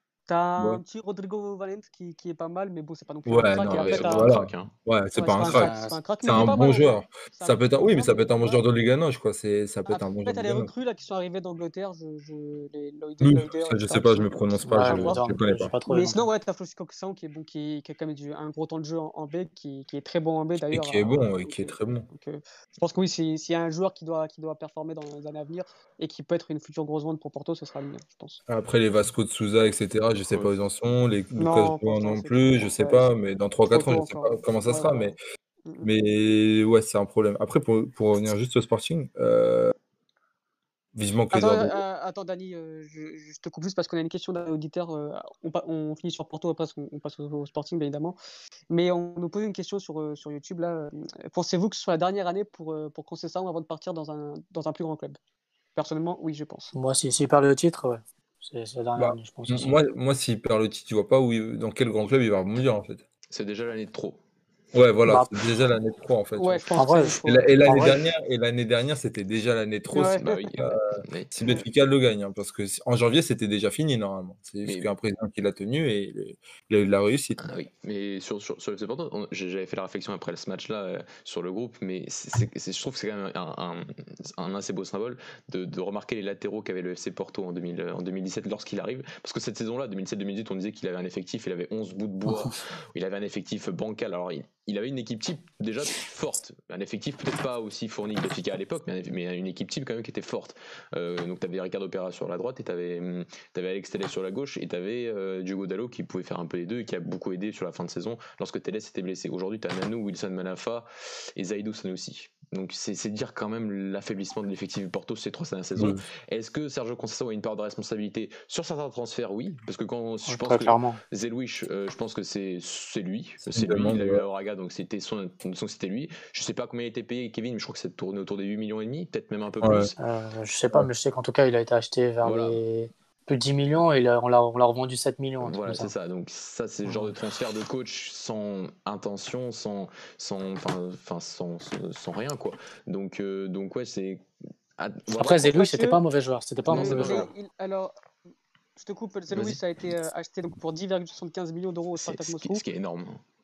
T'as Ouais. un petit Rodrigo Valente qui, qui est pas mal, mais bon, c'est pas non plus Ouais, un crack. non, et après, voilà. hein. Ouais, c'est Ouais, pas un crack. c'est un crack, bon joueur. Ça peut être un... Oui, mais ça peut être un bon joueur de Ligue 1, je crois. C'est... Ça peut être un bon Après, joueur t'as les Ligue 1. recrues là qui sont arrivés d'Angleterre, je, je, les Lloyd, Oui, Lloyder, ça, je sais pas, je me prononce pas, je- je connais pas. pas trop Mais non sinon, ouais, t'as Flossi Coxon qui est bon, qui, qui a quand même du, un gros temps de jeu en, B, qui, qui est très bon en B Et d'ailleurs. qui est bon, et qui est très bon. euh, je pense que oui, si- s'il y a un joueur qui doit, qui doit performer dans les années à venir et qui peut être une future grosse vente pour Porto, ce sera lui, hein, je pense. Après, les Vasco de Souza, etc., je sais pas où ils en sont. Les Lucas Non, non plus, je sais pas. Mais dans trop 3-4 ans, je sais encore. pas comment ça sera. Mais Mm, mm. Mais ouais, c'est un problème. Après, pour, pour revenir juste au Sporting, euh, vivement que les Attends, ordres- euh, attends Dani, euh, je, je te coupe juste parce qu'on a une question d'un auditeur. euh, on, on finit sur Porto, après on, on passe au, au Sporting, bien évidemment. Mais on nous pose une question sur, euh, sur YouTube. là. euh, Pensez-vous que ce soit la dernière année pour, euh, pour Conceição avant de partir dans un, dans un plus grand club? Personnellement, oui, je pense. Moi, si- s'il perd le titre, ouais. C'est c'est la dernière Bah, année, je pense. moi, moi s'il perd le titre, tu vois pas où il- dans quel grand club il va rebondir en fait. C'est déjà l'année de trop. Ouais, voilà, Bah, c'est déjà l'année trop en fait. Ouais, je pense En que vrai, c'est Et la- et l'année vrai- dernière, et l'année dernière, c'était déjà l'année de trop. Ouais. si- Bah oui. Euh, Mais- Si Benfica le gagne, hein, parce que en janvier c'était déjà fini normalement. C'est juste Mais- qu'un président qui l'a tenu et il, il a eu de la réussite. Ah oui, mais sur, sur, sur le FC Porto, on- j'avais fait la réflexion après ce match-là euh, sur le groupe, mais c'est- c'est- c'est- je trouve que c'est quand même un, un- un assez beau symbole de, de remarquer les latéraux qu'avait le FC Porto en, 2000, en 2017 lorsqu'il arrive. Parce que cette saison-là, 2007-2018, on disait qu'il avait un effectif, il avait 11 bouts de bois, il avait un effectif bancal. Alors il, il avait une équipe type déjà forte, un effectif peut-être pas aussi fourni que Benfica à l'époque, mais, une équipe type quand même qui était forte. Euh, donc tu avais Ricardo Pereira sur la droite et tu avais, Alex Telles sur la gauche et tu avais Diogo Dallo qui pouvait faire un peu les deux et qui a beaucoup aidé sur la fin de saison lorsque Telles était blessé. Aujourd'hui, tu as Nanou, Wilson Manafa et Zaidou Sanusi. Donc c'est dire quand même l'affaiblissement de l'effectif du Porto ces trois dernières saisons. Ouais. Est-ce que Sergio Conceição a une part de responsabilité sur certains transferts? Oui, parce que quand je pense Très que. Zelouich, euh, je pense que c'est lui. C'est lui. Il a eu la donc c'était son, c'était lui. Je sais pas combien il était payé, Kevin, mais je crois que c'est tourné autour des 8 millions et demi, peut-être même un peu Ouais. plus. Euh, je sais pas, mais je sais qu'en tout cas, il a été acheté vers Voilà. les plus de 10 millions et on l'a on l'a revendu 7 millions. Voilà, c'est ça. ça. Donc ça, c'est le genre de transfert de coach sans intention, sans, sans, enfin, enfin, sans, sans rien quoi. Donc, euh, donc ouais, c'est. Après, Mathieu, c'était pas un mauvais joueur. C'était pas un mauvais joueur. il- alors, je te coupe, Zelouis Vas-y. ça a été euh, acheté donc, pour 10,75 millions d'euros au Spartak Moscou, ce qui est énorme.